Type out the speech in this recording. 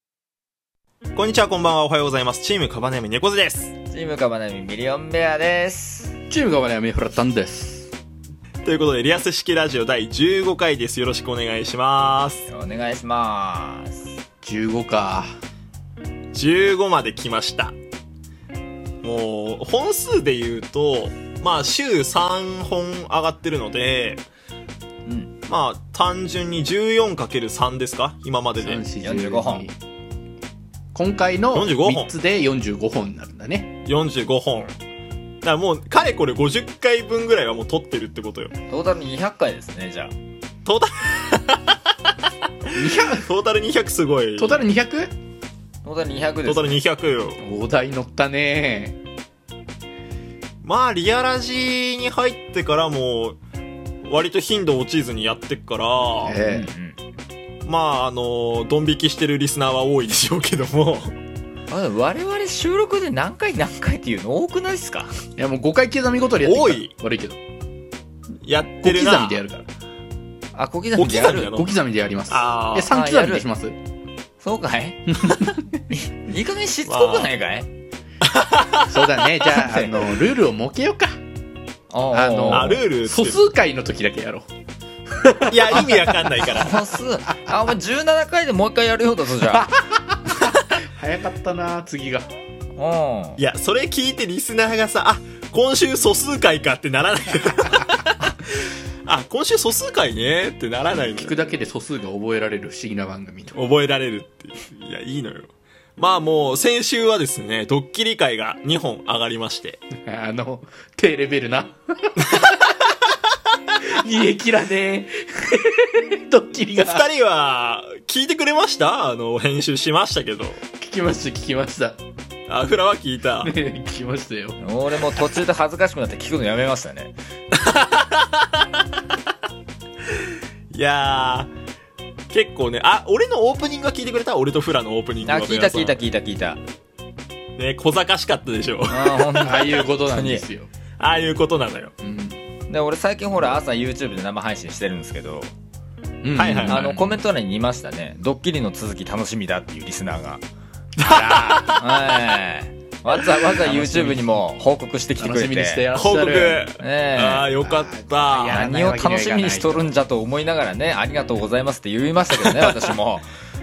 こんにちは、こんばんは、おはようございます。チームカバネミ猫背です。チームカバナミミリオンベアです。チームが笑い見フラタンですということで、リアス式ラジオ第15回です。よろしくお願いします。お願いします。 15か15まで来ました。もう、本数で言うと、まあ、週3本上がってるので、うんまあ、単純に 14×3 ですか今までで。 45本今回の45本3つで45本になるんだね45本。だからもう、かれこれ50回分ぐらいはもう撮ってるってことよ。トータル200回ですね、じゃあ。トータル、 200トータル200すごい。トータル 200? トータル200です。トータル200よ。お題乗ったねまあ、リアラジーに入ってからも、割と頻度落ちずにやってっから、えまあ、あの、ドン引きしてるリスナーは多いでしょうけど も、あ我々収録で何回何回っていうの多くないですかえいやもう5回刻みごとにやって多いくから悪いけどやってる5な。刻みでやるからあ、小刻みでや小刻みなるの。 5刻みでやりますあえー3刻みでしますそうかいいい加減しつこくないかいそうだね じゃああのルールを設けようかああのあ、ルールって素数回の時だけやろういや、意味わかんないから。本数。あ、お前17回でもう一回やるようだぞ、じゃあ。早かったな次がうんい。や、それ聞いてリスナーがさ、あ、今週素数回かってならない。 あ、今週素数回ねってならないの聞くだけで素数が覚えられる不思議な番組と覚えられるっていう。いや、いいのよ。まあもう、先週はですね、ドッキリ回が2本上がりまして。あの、低レベルな。煮え切らねえ。ドッキリおが。二聞人は、聞いてくれましたあの、編集しましたけど。きました、聞きました。あ、フラは聞いた。聞きましたよ。俺も途中で恥ずかしくなって聞くのやめましたね。いやー、結構ね、あ、俺のオープニングは聞いてくれた俺とフラのオープニングあ、は。聞いた聞いた聞皆いた聞いた。さん。ね、小賢しかったでしょ。あ、ほんとああいうことなんですよ。ああいうことなのよ。うん。で俺最近ほら朝 YouTube で生配信してるんですけど、うんはいはいはいあのコメント欄にいましたね「ドッキリの続き楽しみだ」っていうリスナー がはいわざわざ YouTube にも報告してきてく楽れしてみにしてやらせ報てや告。る。えああ、えよかっあーいやた。何を楽しみにしとるんじゃと思いながらねありがとうございますって言いました けどね私も